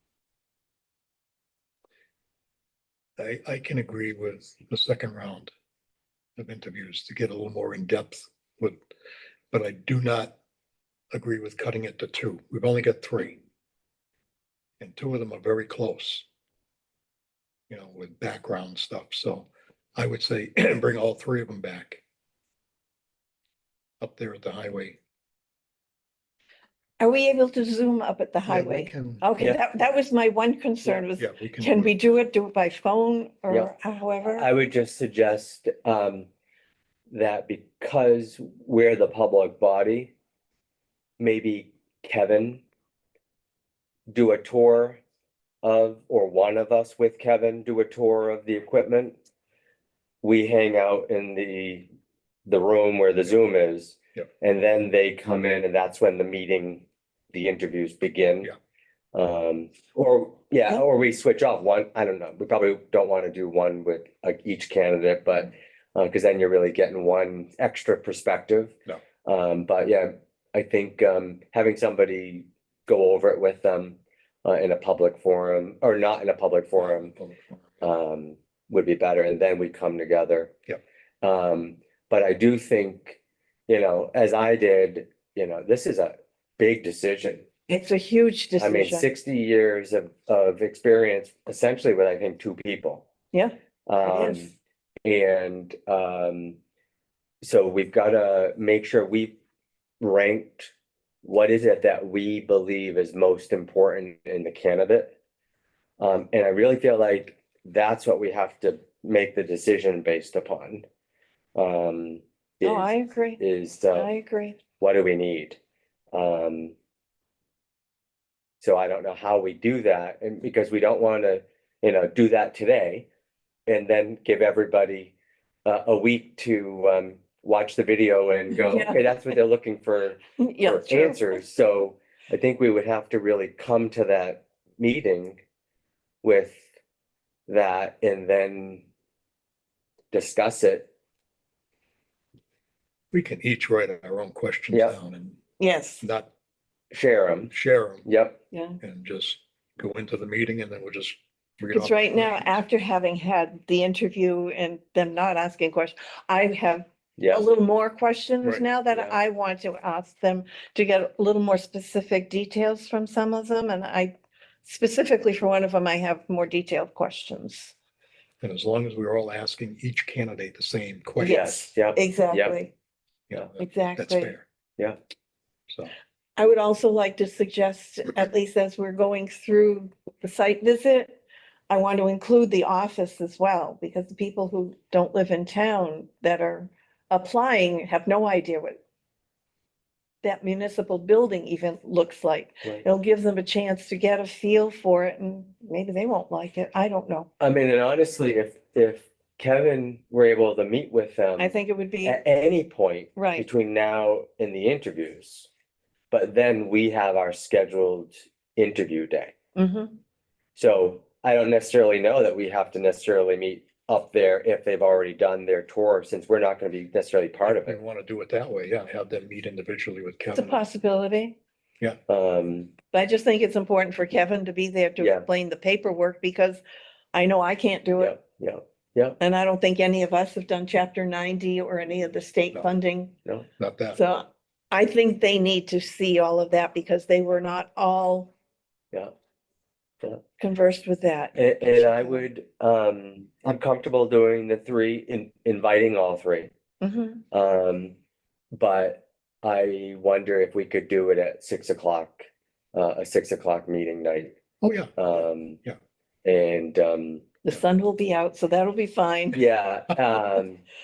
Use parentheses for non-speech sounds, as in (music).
I, I can agree with the second round of interviews to get a little more in depth with, but I do not agree with cutting it to two. We've only got three. And two of them are very close. You know, with background stuff, so I would say (clears throat) bring all three of them back. Up there at the highway. Are we able to zoom up at the Yeah, we highway? can- Okay, Yeah. that, that was my one concern was, Yeah, we can. can do we it. do it, do it by phone Yeah. or however? I would just suggest um that because we're the public body, maybe Kevin do a tour of, or one of us with Kevin do a tour of the equipment. We hang out in the the room where the Zoom is. Yep. And then they come in and that's when the meeting, the interviews begin. Yeah. Um, or, yeah, Yeah. or we switch off one, I don't know, we probably don't want to do one with like each candidate, but uh, cause then you're really getting one extra perspective. No. Um, but yeah, I think um having somebody go over it with them uh in a public forum or not in a public forum Public forum. um would be better and then we come together. Yep. Um, but I do think, you know, as I did, you know, this is a big decision. It's a huge I mean, decision. sixty years of, of experience essentially with, I think, two people. Yeah, Um, is. and, um, so we've gotta make sure we ranked what is it that we believe is most important in the candidate? Um, and I really feel like that's what we have to make the decision based upon. Um, No, I is, agree. is, uh, I agree. what do we need? Um. So I don't know how we do that and because we don't want to, you know, do that today. And then give everybody a, a week to, um, watch the video and go, Yeah. okay, that's what they're looking for, Yeah, for true. answers. So I think we would have to really come to that meeting with that and then discuss it. We can each write our own questions Yeah. down and Yes, not Share them. share them. Yep, yeah. and just go into the meeting and then we'll just. read off Because the right now, questions. after having had the interview and them not asking questions, I have yeah. a little more questions Right. now that Yeah. I want to ask them to get a little more specific details from some of them, and I specifically for one of them, I have more detailed questions. And as long as we're all asking each candidate the same question, Yes, yep. Exactly, you know, that- that's exactly. fair. Yeah. So, I would also like to suggest, at least as we're going through the site visit, I want to include the office as well, because the people who don't live in town that are applying have no idea what that municipal building even looks like. Right. It'll give them a chance to get a feel for it and maybe they won't like it. I don't know. I mean, and honestly, if, if Kevin were able to meet with them. I think it would be, At any point right, between now and the interviews. But then we have our scheduled interview day. mhm, So I don't necessarily know that we have to necessarily meet up there if they've already done their tour, since we're not gonna be necessarily part of if we it. want to do it that way, yeah, have them meet individually with it's a Kevin. possibility. Um, But I just think it's important for Kevin to be there to Yeah. explain the paperwork because I know I can't do yeah, it. yeah, And I don't think any of us have done chapter ninety or any of the state No. funding. Not that, So I think they need to see all of that because they were not all yeah. conversed with that. And, and I would, um, I'm comfortable doing the three, in, inviting all three. Mhm. Um, but I wonder if we could do it at six o'clock, uh, a six o'clock meeting night. oh, yeah, Um. Yeah. And, um, The sun will be out, so that'll be fine. yeah, um,